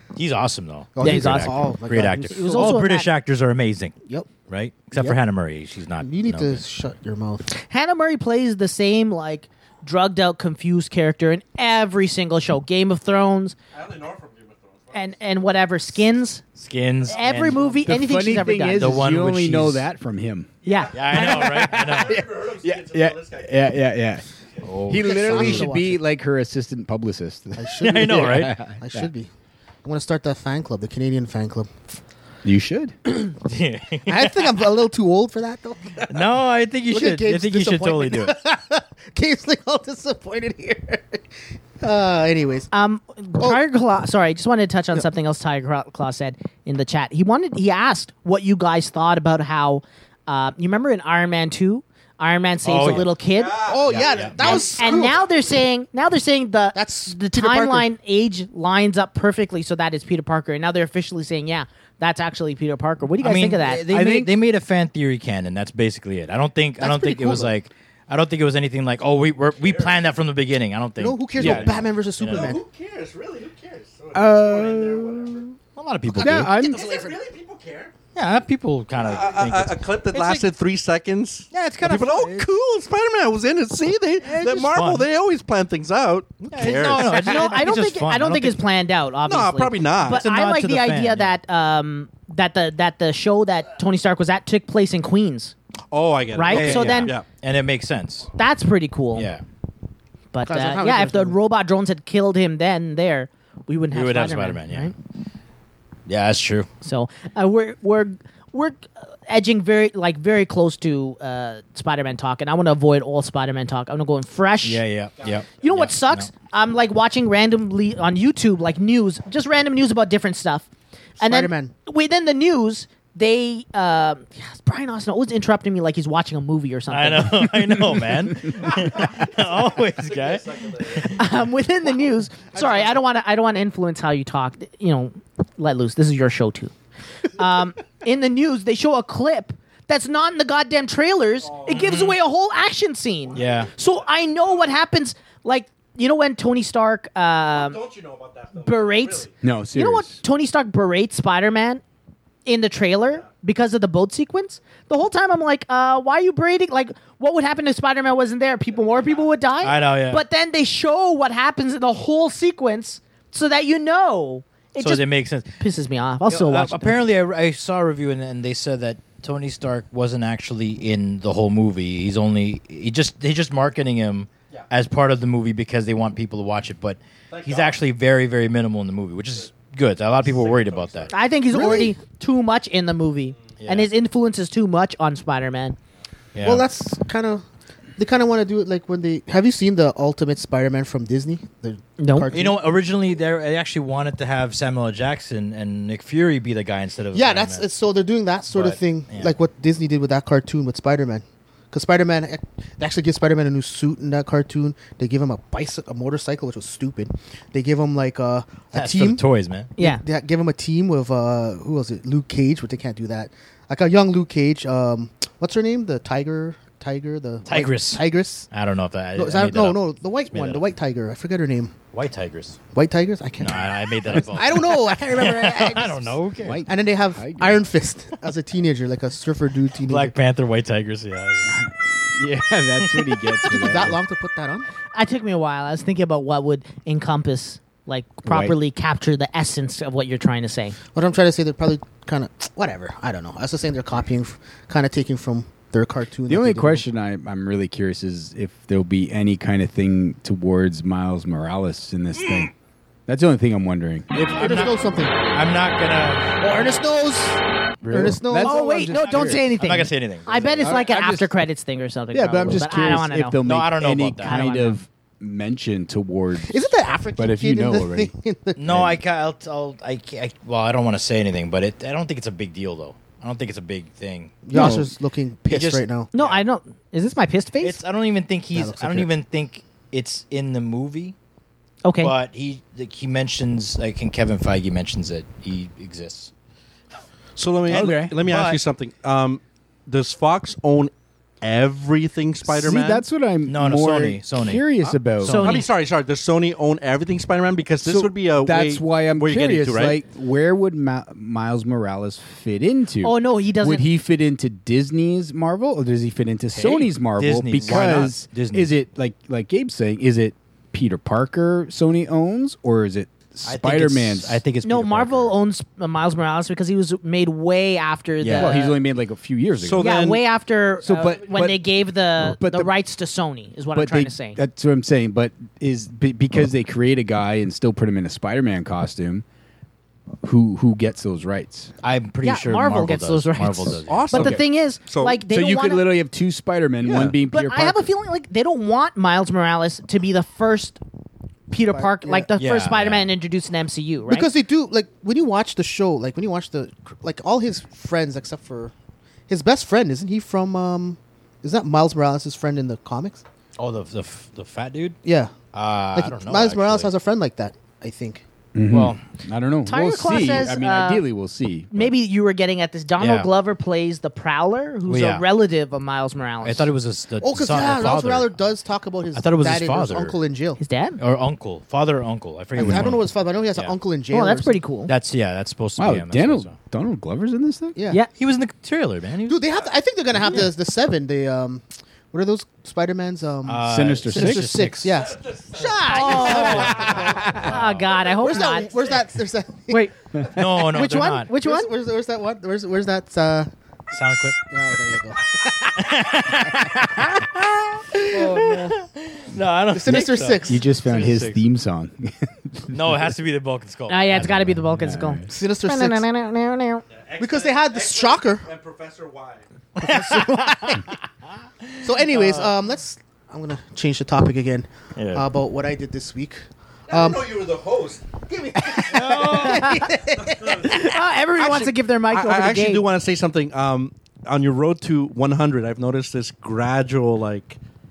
He's awesome though. Oh, Yeah, he's Great awesome. actor. Oh, my Great God, actor. he was so- also All in British that- actors are amazing, Yep. right? Except for Yep. Hannah Murray. She's not. You need no to good. shut your mouth. Hannah Murray plays the same like drugged out, confused character in every single show. Game of Thrones. I only know from Game of Thrones. And and whatever skins, Skins. every and- movie, The anything funny she's ever thing done. is, The is one you when only know she's- that from him. yeah. Yeah, I know, right? I know. Yeah, yeah, yeah, yeah, yeah. He literally Sasha should watch be like her assistant publicist. I Yeah, should. I be. know, right? I should be. I'm gonna start that fan club, the Canadian fan club. You should. I think I'm a little too old for that though. No, I think you Look at should. I Gabe's think you should totally do it. Gabe's like all disappointed here. Uh, anyways, Um, Tiger Claw. Sorry, I just wanted to touch on something else Tiger Claw- Claw said in the chat. He wanted. He asked what you guys thought about how. Uh, you remember in Iron Man two, Iron Man saves Oh, a yeah. little kid. oh yeah, that And- was and, cool. now they're saying now they're saying the That's the Peter Parker. timeline age lines up perfectly so that is Peter Parker and now they're officially saying yeah that's actually Peter Parker what do you guys think of that They, I made, think- they made a fan theory canon. That's basically it. I don't think I That's don't pretty think it cool, was though. like I don't think it was anything like, oh, we we're, we planned that from the beginning. I don't think. No, who cares Yeah. about Batman versus You know? Superman? who cares, really? Who cares? A lot of people. Yeah, do. I'm- Is it really people care? Yeah, people kind of. think a, it's- a clip that It's lasted like- three seconds. Yeah, it's kinda Uh, People, oh, fun. cool! Spider Man was in it. See, they that just Marvel, fun. they always plan things out. Who cares? No, I don't, think I don't think it's planned out. Obviously, probably not. But It's a I nod like to the, the fan, idea that um, that the that the show that Tony Stark was at took place in Queens. Oh, I get it. Right? Yeah, yeah, So yeah. then- Yeah. and it makes sense. That's pretty cool. Yeah, But uh, Guys, I thought we yeah, were if the robot drones had killed him then there, we wouldn't We have would have Spider-Man. Spider-Man, yeah. right? yeah, that's true. So uh, we're we're we're edging very like very close to uh, Spider-Man talk, and I want to avoid all Spider-Man talk. I'm gonna go in fresh. Yeah, yeah, yeah. You know what sucks? I'm like watching randomly on YouTube, like news, just random news about different stuff. And Spider-Man. then within the news, they uh, yes, Brian Austin always interrupting me like he's watching a movie or something. I know, I know, man. Always, guy. um, within the news. Sorry, I don't want to. I don't want to influence how you talk. You know, let loose. This is your show too. Um, in the news, they show a clip that's not in the goddamn trailers. It gives away a whole action scene. Yeah. So I know what happens. Like you know when Tony Stark. Um, don't you know about that? Berates. No, You know what Tony Stark berates Spider Man in the trailer because of the boat sequence? The whole time I'm like, uh, why are you berating? Like, what would happen if Spider Man wasn't there? People, more people would die. I know, yeah. But then they show what happens in the whole sequence so that you know. It so just it makes sense. Uh, pisses me off. I'll still watch. it. apparently, I, I saw a review and, and they said that Tony Stark wasn't actually in the whole movie. He's only he just they just marketing him as part of the movie because they want people to watch it. But he's actually very very minimal in the movie, which is good. A lot of people were worried about that. I think he's Really? already too much in the movie, and his influence is too much on Spider Man. Yeah. Well, that's kind of. They kind of want to do it like when they. Have you seen the Ultimate Spider-Man from Disney? The no. You know, originally they're- they actually wanted to have Samuel L. Jackson and Nick Fury be the guy instead of Yeah, Iron that's Man. it's, so they're doing that sort of But, thing, yeah. like what Disney did with that cartoon with Spider-Man. Because Spider-Man, ac- they actually give Spider-Man a new suit in that cartoon. They give him a bicycle, a motorcycle, which was stupid. They give him like uh, a That's for the team toys, man. They- Yeah. they give him a team with uh, who was it? Luke Cage, but they can't do that. Like a young Luke Cage. Um, what's her name? The tiger, tiger, the white- Tigress. tigress. I don't know if that. No, I, is I that- made that no, up. no, the white Just made one, that the up. white tiger. I forget her name. White tigress. White tigers? I can't. No, I, I made that up. I don't know. I can't remember. I, I don't know. Okay. And then they have Iron Fist as a teenager, like a surfer dude teenager. Black Panther, White Tigers. Yeah. yeah, that's what he gets. Took you that long to put that on? I took me a while. I was thinking about what would encompass, like, properly capture the essence of what you're trying to say. What I'm trying to say, they're probably kind of whatever. I don't know. I was just saying they're copying, kind of taking from their cartoon. The that only they did. question I, I'm really curious is if there'll be any kind of thing towards Miles Morales in this thing. That's the only thing I'm wondering. If Ernest knows something. I'm not gonna. Oh, Ernest knows. Really? Ernest knows. That's all oh I'm wait, just no, don't curious. say anything. I'm not gonna say anything. I bet it's I- like an I'm just- after credits thing or something. yeah, but I'm probably, just I don't curious wanna if know. they'll No, make I don't know any about that. I don't kind wanna of mention towards. Isn't that African But if kid you in know the already, thing? No, I ca I'll, I'll, I, ca I well, I don't want to say anything, but it, I don't think it's a big deal though. I don't think it's a big thing. Yasser's looking pissed just- right now. No, I don't. Is this my pissed face? It's I don't even think he's. looks I like don't it. even think it's in the movie. okay. But he like, he mentions like and Kevin Feige mentions that he exists. So let me Okay. let me ask you But- something. Um, does Fox own everything Spider Man? See, that's what I'm No, no, more Sony, Sony. curious about. I mean, sorry, sorry. Does Sony own everything Spider Man? Because this So would be a that's way- why I'm where you're getting curious. to, right? Like, where would Ma- Miles Morales fit into? Oh, no, he doesn't- Would he fit into Disney's Marvel, or does he fit into Sony's Marvel? Disney's. Why not? Because Disney's. is it like like Gabe's saying? Is it Peter Parker Sony owns, or is it I think it's- Spider Man's? I think it's no, Peter Marvel owns uh, Miles Morales because he was made way after yeah. the. Well, he's only made like a few years ago. So yeah, then- way after So, uh, but- when but- they gave the but the, the- rights to Sony is what but I'm trying they- to say. That's what I'm saying. But is be- because they create a guy and still put him in a Spider Man costume. Who who gets those rights? I'm pretty yeah, sure Marvel, Marvel gets does. those rights. Marvel does. yeah. But the thing is, So- like, they so don't you wanna, could literally have two Spider Men, one being But Peter I Parker. have a feeling like they don't want Miles Morales to be the first Peter Parker, like the Yeah, first Spider-Man introduced in MCU, right? Because they do like when you watch the show, like when you watch the like all his friends except for his best friend, isn't he from? um Is that Miles Morales' friend in the comics? Oh, the the, f- the fat dude. Yeah, Uh, I like don't know. Miles Morales actually. Mm-hmm. has a friend like that. I think Mhm. Well, I don't know. Tiger we'll Claw see. says, I mean, uh, ideally, we'll see. Maybe you were getting at this. Donald Yeah. Glover plays the Prowler, who's Well, yeah. a relative of Miles Morales. I thought it was his the Oh, because son or yeah, Ralph father. Rowler does talk about his. I thought it was dad his and father, uncle in jail. His dad or uncle, father or uncle. I I, forget. which I one. don't know his father. I know he has an uncle in Oh, jail. or something. That's yeah. That's supposed to Wow, be him. Donald Donald Glover's in this thing. Yeah. Yeah. he was in the trailer, man. He was- Dude, they have. To, I think they're gonna have the the seven. The um, what are those Spider Mans? Um, Uh, Sinister Sinister Six? Six. Yeah. Oh God, I hope where's not. That, where's that? There's that. Wait. No, no, Which they're one? not. Which one? Where's, where's that one? Where's where's that? Uh, Sound clip. oh, there you go. No, I don't. The Sinister think so. Six. You just found his Six. theme song. No, it has to be the Vulcan skull. Ah, yeah, it's Ah, got to be the Vulcan skull. Sinister Six. Because they had the shocker. And Professor Y. So, anyways, um, let's. I'm gonna change the topic again Uh, Yeah. uh, about what I did this week. I Um, didn't know you were the host. Give me. Ah, everyone wants to give their mic I, over I the actually gate. do want to say something. Um, on your road to 100, I've noticed this gradual like